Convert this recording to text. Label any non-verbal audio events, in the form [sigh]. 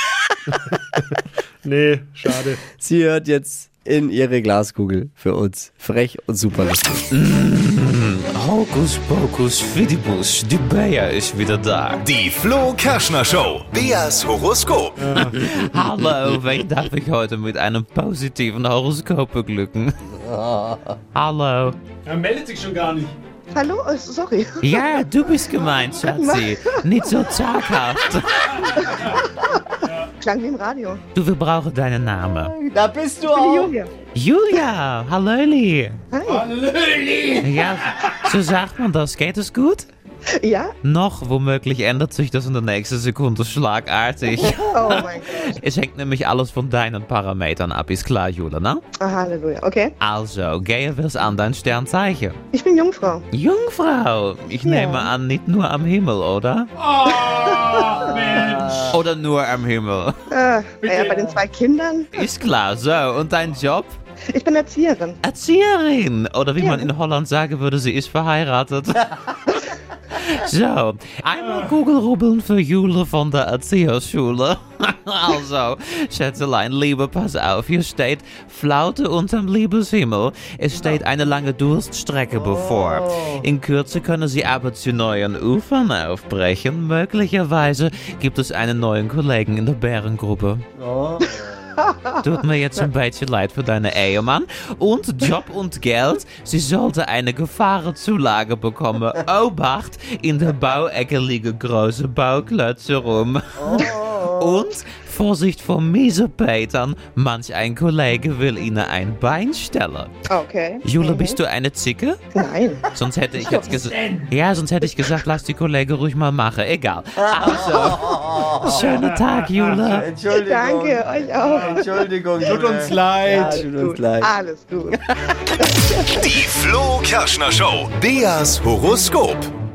nee, schade. Sie hört jetzt in ihre Glaskugel für uns. Frech und super lustig. Hocus pocus fidibus, die Bayer ist wieder da. Die Flo Kerschner Show. Beas Horoskop. Hallo, wen darf ich heute mit einem positiven Horoskop beglücken? Hallo. Er meldet sich schon gar nicht. Hallo, äh, sorry. [laughs] Ja, du bist gemeint, Schatzi. Nicht so zaghaft. Klang wie im Radio. Du, wir brauchen deinen Namen. Da bist du Die auch. Julia. Julia, hallöli. Hi. Ja, so sagt man das. Geht es gut? Ja? Noch womöglich ändert sich das in der nächsten Sekunde schlagartig. [laughs] Oh mein Gott. Es hängt nämlich alles von deinen Parametern ab, ist klar, Jule, ne? Ah, Halleluja. Okay. Also, gehe wir's an dein Sternzeichen. Ich bin Jungfrau. Jungfrau, ich nehme an, nicht nur am Himmel, oder? Oder nur am Himmel. [laughs] Äh, naja, bei den zwei Kindern. Ist klar, so. Und dein Job? Ich bin Erzieherin. Erzieherin. Oder wie man in Holland sagen würde, sie ist verheiratet. so, einmal Kugelrubbeln für Jule von der Erzieherschule. [laughs] also, Schätzelein, Liebe, pass auf. Hier steht Flaute unterm Liebeshimmel. Es steht eine lange Durststrecke bevor. In Kürze können sie aber zu neuen Ufern aufbrechen. Möglicherweise gibt es einen neuen Kollegen in der Bärengruppe. Tut mir jetzt ein bisschen leid für deine Ehemann. Und Job und Geld. Sie sollte eine Gefahrenzulage bekommen. Obacht, in der Bauecke liegen große Bauklötze rum. Und Vorsicht vor Miesepetern. Manch ein Kollege will ihnen ein Bein stellen. Ah, Okay. Jule, bist du eine Zicke? Nein. Sonst hätte ich jetzt gesagt. Ja, sonst hätte ich gesagt, lass die Kollege ruhig mal machen. Egal. Also, schönen Tag, Jule. Entschuldigung. Danke, euch auch. Entschuldigung. Tut uns leid. Ja, tut uns leid. Alles gut. Die Flo Kerschner Show. Beas Horoskop.